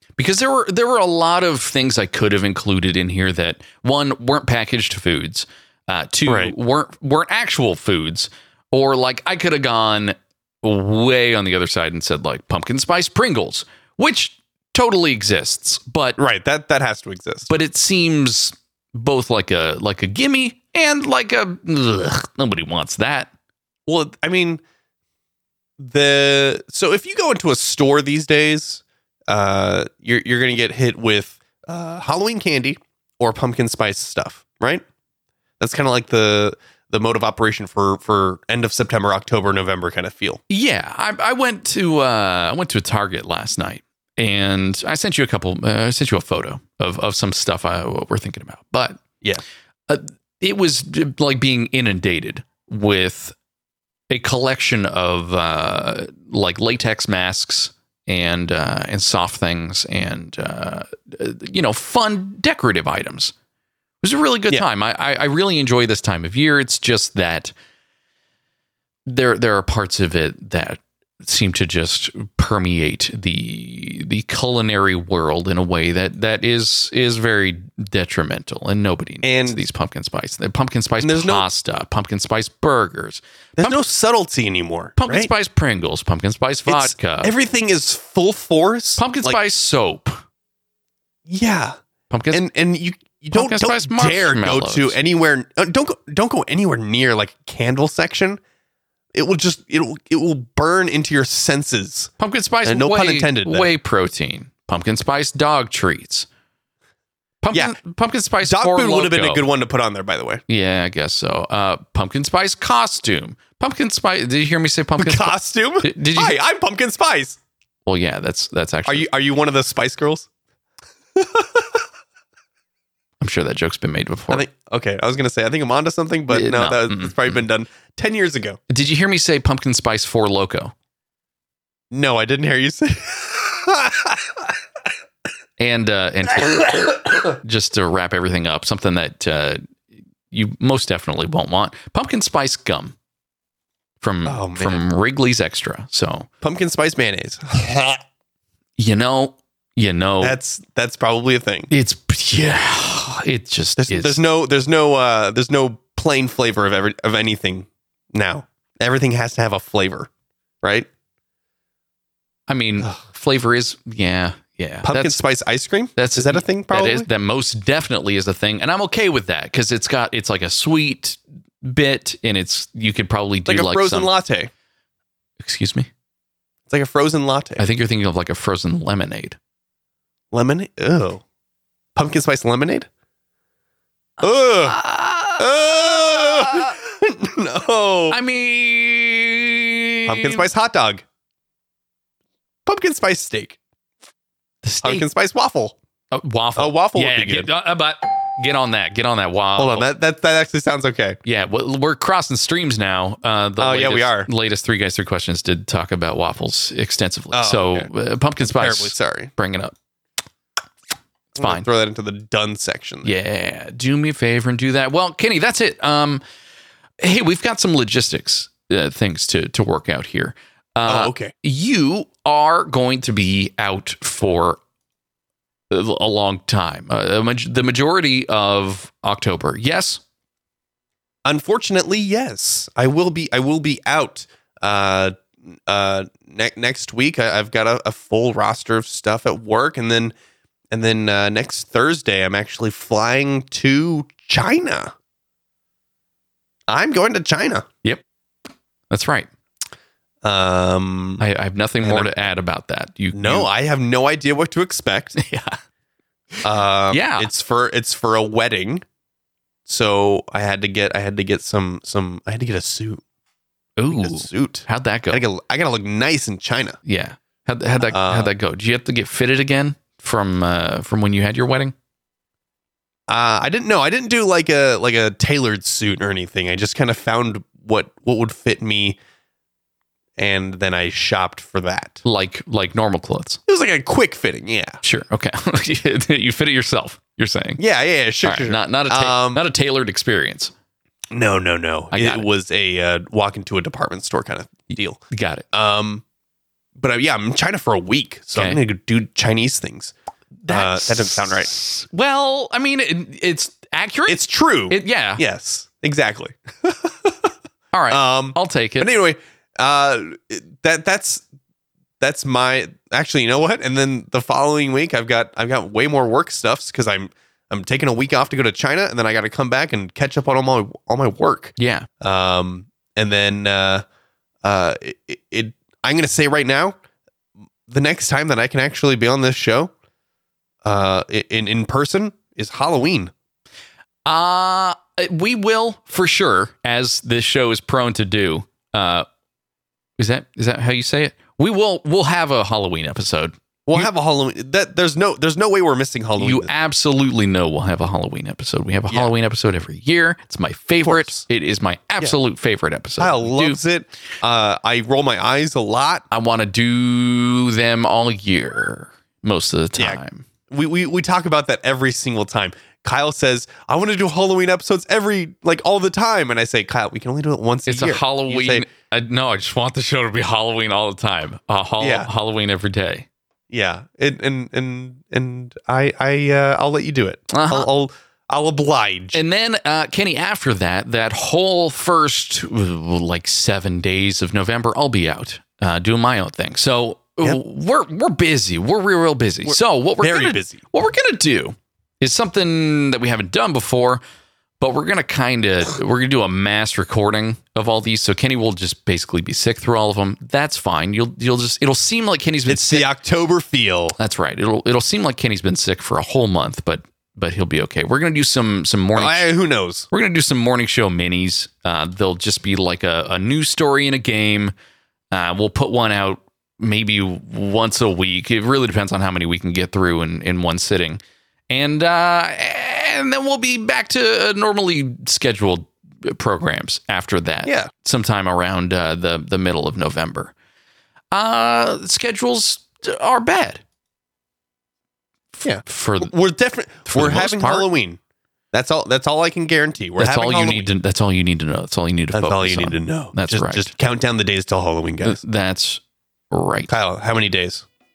Because there were there were a lot of things I could have included in here that one weren't packaged foods, uh, two Right. weren't weren't actual foods, or like I could have gone way on the other side and said like pumpkin spice Pringles, which totally exists, but Right. That that has to exist. but it seems both like a like a gimme and like a ugh, nobody wants that. Well, I mean, the so if you go into a store these days, uh, you're you're gonna get hit with uh, Halloween candy or pumpkin spice stuff, right? That's kind of like the the mode of operation for for end of September, October, November kind of feel. Yeah, I, I went to uh, I went to a Target last night, and I sent you a couple. Uh, I sent you a photo of of some stuff I what we're thinking about, but Yeah. uh, it was uh, like being inundated with a collection of uh, like latex masks and uh, and soft things and uh, uh, you know fun decorative items. It was a really good Yeah. time. I, I I really enjoy this time of year. It's just that there there are parts of it that seem to just permeate the the culinary world in a way that that is is very detrimental and nobody needs And- these pumpkin spice the pumpkin spice And there's no- pasta pumpkin spice burgers There's Pump- no subtlety anymore. pumpkin right? spice pringles pumpkin spice It's- vodka everything is full force. pumpkin Like, spice soap Yeah. pumpkin and and you you don't, Pumpkin don't spice dare go marshmallows. to anywhere uh, don't go don't go anywhere near like candle section it will just it will it will burn into your senses pumpkin spice and no whey, pun intended there. whey protein pumpkin spice dog treats pumpkin pumpkin spice dog Four food would have been a Loko. good one to put on there by the way Yeah, I guess so. Uh, pumpkin spice costume. Pumpkin spice. Did you hear me say pumpkin? spice? costume Did- did you- hi i'm pumpkin spice well, yeah, that's that's actually. are you are you one of the spice girls I'm sure that joke's been made before. i think okay i was gonna say i think i'm onto something but Yeah, no, no, that was, mm, it's probably been done 10 years ago Did you hear me say pumpkin spice for loco? no i didn't hear you say And uh, and just to wrap everything up, something that uh, you most definitely won't want: pumpkin spice gum from Oh, man. from Wrigley's Extra. So pumpkin spice mayonnaise you know, you know, that's that's probably a thing it's yeah, it just There's, is. there's no there's no uh there's no plain flavor of every of anything now. Everything has to have a flavor, right? I mean, flavor is yeah, yeah. Pumpkin that's- spice ice cream? That's Is that a thing, probably? That is that most definitely is a thing, and I'm okay with that because it's got it's like a sweet bit, and it's you could probably do like like, a frozen some- latte. Excuse me, It's like a frozen latte. I think you're thinking of like a frozen lemonade. lemonade. Oh. Pumpkin spice lemonade? Uh, Ugh. Ugh. no. I mean, pumpkin spice hot dog. Pumpkin spice steak. the steak- Pumpkin spice waffle. uh, waffle, a waffle would yeah, be get- good. uh, but get on that, get on that waffle. Hold on, that, that that actually sounds okay. yeah, well, we're crossing streams now. Uh, the Oh, yeah, we are. Latest three guys, three questions did talk about waffles extensively. Oh, so okay. uh, pumpkin spice, Terribly sorry. bring it up. It's I'm gonna fine. Throw that into the done section. Yeah, do me a favor and do that. Well, Kenny, that's it. Um, hey, we've got some logistics uh, things to to work out here. Uh, oh, okay. You are going to be out for a a long time. Uh, a maj- the majority of October. Yes. Unfortunately, yes. I will be. I will be out. Uh, uh, ne- next week I, I've got a, a full roster of stuff at work, and then and then uh, next Thursday I'm actually flying to China. I'm going to China. That's right. Um, I, I have nothing more to add about that. You no, I have no idea what to expect. you- yeah, Um, Yeah. it's for it's for a wedding, so I had to get I had to get some some I had to get a suit. ooh, A suit. how'd that go? I gotta, I gotta look nice in China. Yeah, how'd, how'd that Uh, how'd that go? Did you have to get fitted again from uh, from when you had your wedding? Uh, I didn't know. I didn't do like a like a tailored suit or anything. I just kind of found what what would fit me, and then I shopped for that. Like like normal clothes? It was like a quick fitting. Yeah, Sure, okay. you fit it yourself. You're saying yeah, yeah. yeah, Sure, All right, sure. sure. not not a ta- Um, not a tailored experience. no, no, no. I It, got it. was a uh, walk into a department store kind of deal. Got it. Um, but uh, yeah, I'm in China for a week, so I'm Okay. gonna go do Chinese things. Uh, that doesn't sound right. Well, I mean, it, it's accurate. It's true. It- yeah. Yes, exactly. All right. Um, I'll take it. but anyway, uh, it- that that's that's my actually. You know what? And then the following week, I've got I've got way more work stuffs because I'm I'm taking a week off to go to China, and then I got to come back and catch up on all my all my work. yeah. Um, and then uh, uh, it, it I'm gonna say right now, the next time that I can actually be on this show, uh, in in person is Halloween. Uh we will for sure, as this show is prone to do. Uh is that is that how you say it? We will we'll have a Halloween episode. We'll You- have a Halloween. That there's no there's no way we're missing Halloween. You absolutely know we'll have a Halloween episode. We have a Halloween episode every year. It's my favorite. course. It is my absolute favorite episode. Kyle We do- loves it. Uh, I roll my eyes a lot. I want to do them all year most of the Yeah. time. We, we we talk about that every single time. Kyle says, "I want to do Halloween episodes every like all the time," and I say, "Kyle, we can only do it once It's a year." a You Halloween. say, I, no, I just want the show to be Halloween all the time. Uh, Hall- Yeah. Halloween every day. yeah, and and and and I I uh, I'll let you do it. Uh-huh. I'll, I'll I'll oblige. And then, uh, Kenny, after that, that whole first uh, like seven days of November, I'll be out uh, doing my own thing. So uh, Yep. we're we're busy. We're real, real busy. so what we're very gonna, busy. What we're gonna do is something that we haven't done before, but we're gonna kind of we're gonna do a mass recording of all these. So Kenny will just basically be sick through all of them. That's fine. You'll you'll just it'll seem like Kenny's been it's sick the October feel. that's right. It'll it'll seem like Kenny's been sick for a whole month, but but he'll be okay. We're gonna do some some morning. I, who knows? we're gonna do some morning show minis. Uh, they'll just be like a, a news story in a game. Uh, we'll put one out maybe once a week. It really depends on how many we can get through in in one sitting, and uh, and then we'll be back to uh, normally scheduled programs after that. Yeah. sometime around uh, the the middle of November. Uh, schedules are bad. Yeah. for We're definitely For the we're most having part. Halloween. That's all. That's all I can guarantee. We're that's having all you Halloween. need to. That's all you need to know. That's all you need to. That's focus all you on. need to know. That's just, right. Just count down the days till Halloween, Th- guys. That's right. Kyle, how many days?